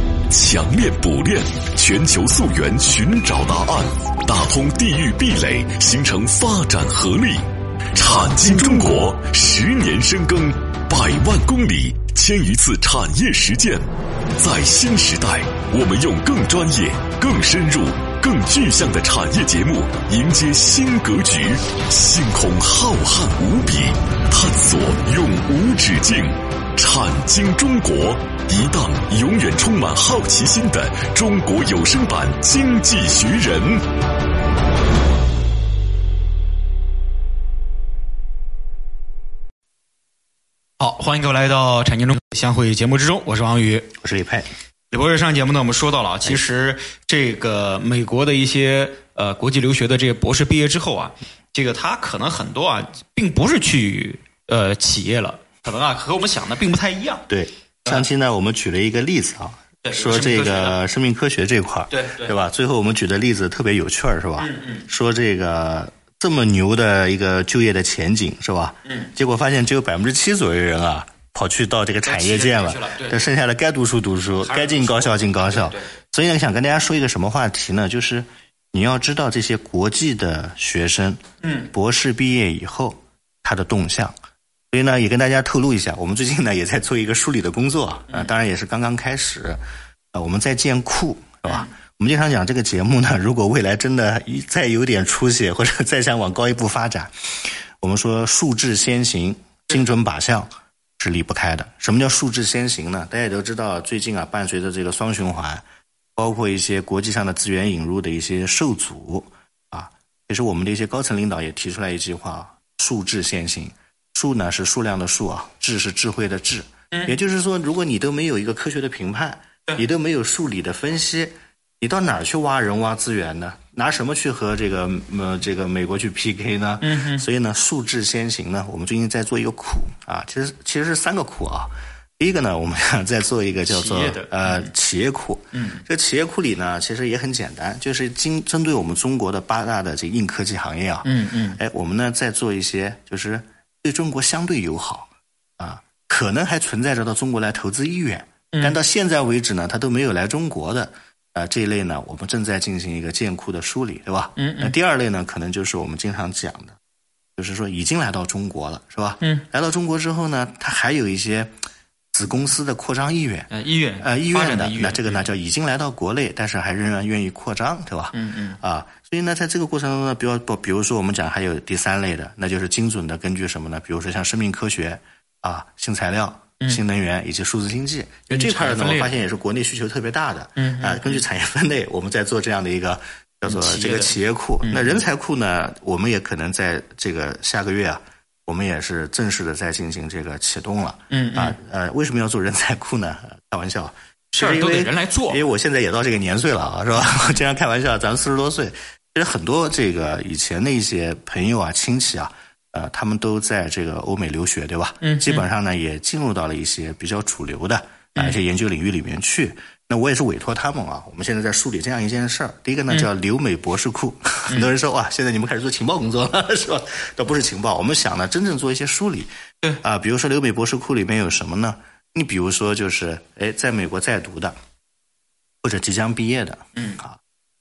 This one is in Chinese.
强链补链，全球溯源寻找答案，打通地域壁垒，形成发展合力。产经中国十年深耕，百万公里，千余次产业实践。在新时代，我们用更专业、更深入、更具象的产业节目，迎接新格局。星空浩瀚无比，探索永无止境。产经中国，一档永远充满好奇心的中国有声版《经济学人》。好，欢迎各位来到《产经中国相会》节目之中，我是王宇。我是李佩，李博士，上节目呢，我们说到了啊，其实这个美国的一些呃国际留学的这些博士毕业之后啊，这个他可能很多啊，并不是去呃企业了，可能啊和我们想的并不太一样。对，上期呢我们举了一个例子啊，对说这个生命科学这块儿，对对吧？最后我们举的例子特别有趣儿，是吧？嗯嗯，说这个这么牛的一个就业的前景，是吧？嗯，结果发现只有百分之七左右的人啊。跑去到这个产业界了到企业界去了，对这剩下的该读书读书，是该进高校进高校对对对。所以呢，想跟大家说一个什么话题呢？就是你要知道这些国际的学生，嗯，博士毕业以后他的动向。所以呢，也跟大家透露一下，我们最近呢 也在做一个梳理的工作啊、呃当然也是刚刚开始。啊、我们在建库，是吧？我们经常讲这个节目呢， 如果未来真的一再有点出息， 或者再想往高一步发展，我们说数字先行、精准靶向是离不开的。什么叫数字先行呢？大家也都知道，最近啊，伴随着这个双循环，包括一些国际上的资源引入的一些受阻啊，其实我们的一些高层领导也提出来一句话：数字先行。数呢是数量的数啊，智是智慧的智。也就是说，如果你都没有一个科学的评判，你都没有数理的分析，你到哪儿去挖人挖资源呢？拿什么去和这个呃这个美国去 PK 呢？嗯、所以呢，数字先行呢，我们最近在做一个苦啊，其实其实是三个苦啊。第一个呢，我们在做一个叫做企业的呃企业库，嗯，这企业库里呢，其实也很简单，就是经针对我们中国的八大的这硬科技行业啊，嗯嗯，哎，我们呢在做一些就是对中国相对友好啊，可能还存在着到中国来投资意愿，但到现在为止呢，他都没有来中国的。啊，这一类呢，我们正在进行一个建库的梳理，对吧？嗯那第二类呢，可能就是我们经常讲的，就是说已经来到中国了，是吧？嗯。来到中国之后呢，它还有一些子公司的扩张意愿，呃，医院呃，医发院展的的医院嗯那这个呢叫已经来到国内，但是还仍然愿意扩张，对吧？嗯嗯。啊，所以呢，在这个过程中呢，比如不，比如说我们讲还有第三类的，那就是精准的根据什么呢？比如说像生命科学啊、新材料。新能源以及数字经济，因为这块儿嗯产业呢，分我类发现也是国内需求特别大的。嗯啊，根据产业分类，我们在做这样的一个叫做企业这个的企业嗯库。那人才库呢，我们也可能在这个下个月啊，我们也是正式的在进行这个启动了。嗯啊呃，为什么要做人才库呢？呃开玩笑，事儿是因都得为人来做因为我现在也到这个年岁了啊，是吧？ 我经常开玩笑，咱们四十多岁，其实很多这个以前的一些朋友啊、亲戚啊，呃，他们都在这个欧美留学，对吧？嗯，基本上呢也进入到了一些比较主流的嗯啊一些研究领域里面去。那我也是委托他们啊，我们现在在梳理这样一件事儿。第一嗯个呢叫留美博士库， 很多人说哇，现在你们开始做情报工作了， 是吧？倒不是情报，我们想呢真正做一些梳理。对啊，比如说留美博士库里面有什么呢？你比如说就是哎，在美国在读的，或者即将毕业的，嗯啊，